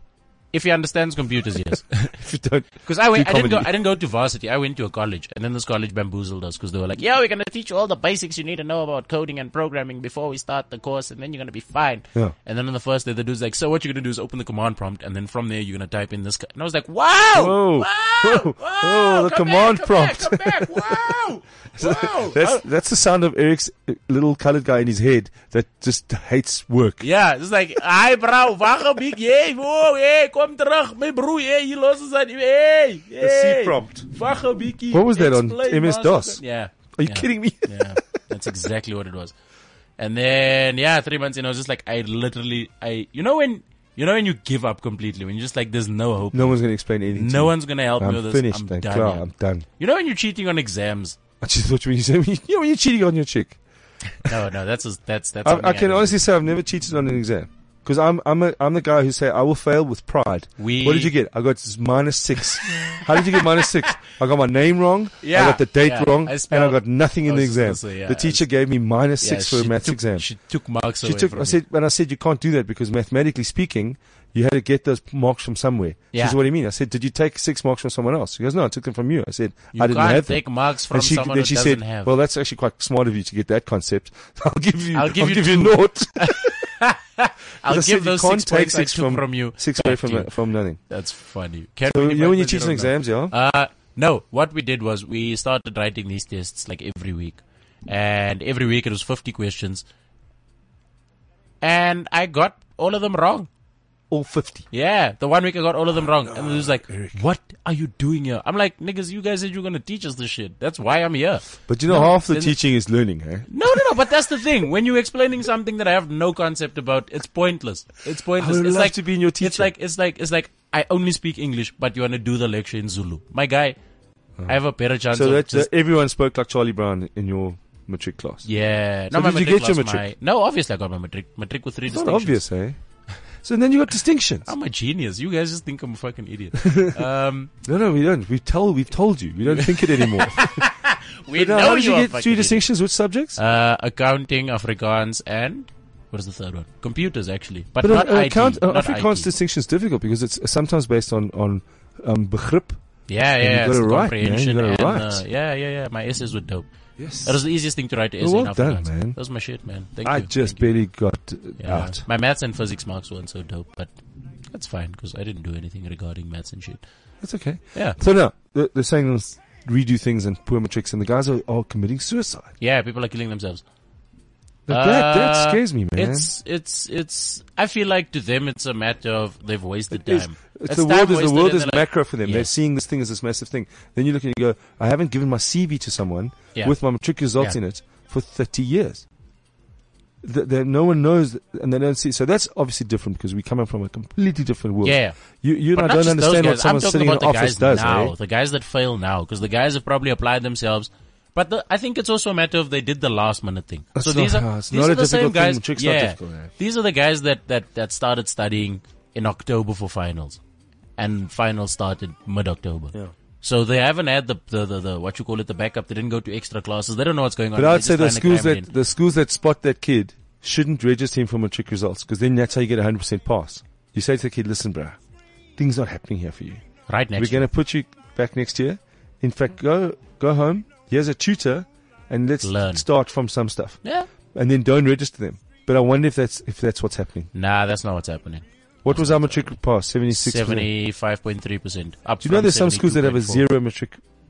if he understands computers, yes. If you don't, Because I, went, Do I didn't go. comedy. I didn't go to varsity. I went to a college, and then this college bamboozled us because they were like, "Yeah, we're gonna teach you all the basics you need to know about coding and programming before we start the course, and then you're gonna be fine." Yeah. And then on the first day, the dude's like, "So what you're gonna do is open the command prompt, and then from there you're gonna type in this." co-" And I was like, "Wow! Whoa. Wow! Whoa. Wow! Whoa, the Come command back, prompt." Come back! Come back! Wow! Wow!" That's Uh, that's the sound of Eric's uh, little colored guy in his head that just hates work. yeah, it's like, "Hi, bro, wacht big, hey, wow, hey, kom terug, my broer, hey, you lost us, hey, hey." prompt. Wacht, Biggie, What was that on explain MS-DOS? Mastercard. Yeah. Are you Yeah. kidding me? yeah, that's exactly what it was. And then yeah, three months in, I was just like, I literally, I, you know when, you know when you give up completely, when you're just like, there's no hope, no one's going to explain anything. to no me. one's gonna help me Mm. I'm with this. finished. I'm I'm done. Klar, yeah. I'm done. You know when you're cheating on exams? I just thought when you said, you know, when you're cheating on your chick. No, no, that's a, that's that's. I, something I can don't- honestly say I've never cheated on an exam. Because I'm I'm a, I'm the guy who say I will fail with pride. We- what did you get? I got s- minus six. How did you get minus six? I got my name wrong. I Yeah, got the date yeah. wrong, and I I spelled- got nothing in I the was just exam. gonna say, yeah, the I teacher gave me minus six Yeah, for a she maths took- exam. She took marks She away took. from I me. said, and I said you can't do that because mathematically speaking, you had to get those p- marks from somewhere. She Yeah. said, "What do you mean?" I said, "Did you take six marks from someone else?" She goes, "No, I took them from you." I said, You "I didn't can't have them." take marks from and she, someone then who she doesn't said, have. "Well, that's actually quite smart of you to get that concept. I'll give you. I'll give you two. naught. I'll I give said, those you can't six take points six I took from, from, you. Six away back from to you. from nothing. That's funny. Can So, we you get know back when you to teach that on or exams, yeah. not? Uh, no, what we did was we started writing these tests like every week, and every week it was fifty questions, and I got all of them wrong. all fifty. Yeah, the one week I got all of them wrong, and it was like, "What are you doing here?" I'm like, "Niggas, you guys said you're gonna teach us this shit. That's why I'm here." But you know, half the there's- teaching is learning, eh? No, no, no. But that's the thing. When you're explaining something that I have no concept about, it's pointless. It's pointless. I would it's love like to be in your It's teacher. like it's like it's like I only speak English, but you want to do the lecture in Zulu. My guy, I have a better chance. Oh. So of that just, that everyone spoke like Charlie Brown in your matric class. yeah. So no, my did you matric get your lost matric? My, no, obviously I got my matric. Matric with three it's not obvious, distinctions. eh? So then you got distinctions. I'm a genius. You guys just think I'm a fucking idiot. um, No, no, we don't. We tell, we've told you. We don't think it anymore. we No, know how did you you are a get fucking three idiot. distinctions? Which subjects? Uh, accounting, Afrikaans, and what is the third one? Computers, actually, but, but not uh, IT. account, uh, not Afrikaans IT. distinction is difficult because it's sometimes based on on um, begrip. Yeah, you yeah, yeah. gotta it's the write, man, you comprehension gotta and, write. uh, yeah, yeah, yeah. My essays were dope. Yes. That was the easiest thing to write an Well, essay well in done, Afrikaans. man. That was my shit, man. Thank I you. just Thank barely you. got uh, Yeah. out. My maths and physics marks weren't so dope, but that's fine because I didn't do anything regarding maths and shit. That's okay. Yeah, So now they're, they're saying let's redo things and poor matrix, and the guys are, are committing suicide. yeah. People are killing themselves. Like that, that Uh, scares me, man. It's it's it's. I feel like to them it's a matter of they've wasted It's- time. it's That's the time world is the wasted world and is they're like, macro for them. They're Yeah. seeing this thing as this massive thing. Then you look and you go, I haven't given my CV to someone Yeah. with my matric results Yeah. in it for thirty years. Th that no one knows, and they don't see. So that's obviously different because we're coming from a completely different world. Yeah. you you and But I not don't just those understand what guys. I'm someone talking sitting in about an the office guys does. now, eh? the guys that fail now, because the guys have probably applied themselves. But the, I think it's also a matter of they did the last minute thing. That's so not- these yeah, are it's these not are a the same difficult thing. guys. Trick's not yeah, difficult, eh? these are the guys that, that that started studying in October for finals, and finals started mid October. Yeah. So they haven't had the, the, the, the what you call it the backup. They didn't go to extra classes. They don't know what's going on. But They're I'd say just the trying to schools cram it that in. the schools that spot that kid shouldn't register him for matric results because then that's how you get a hundred percent pass. You say to the kid, "Listen, bro, things not happening here for you. right next. We're going to put you back next year. In fact, go go home. Here's a tutor, and let's Learn. start from some stuff, year. yeah. and then don't register them." But I wonder if that's if that's what's happening. Nah, that's not what's happening. What was our matric pass? Seventy six. Do Seventy-five point three percent. Up. you know from there's some schools that have a 72.4. zero matric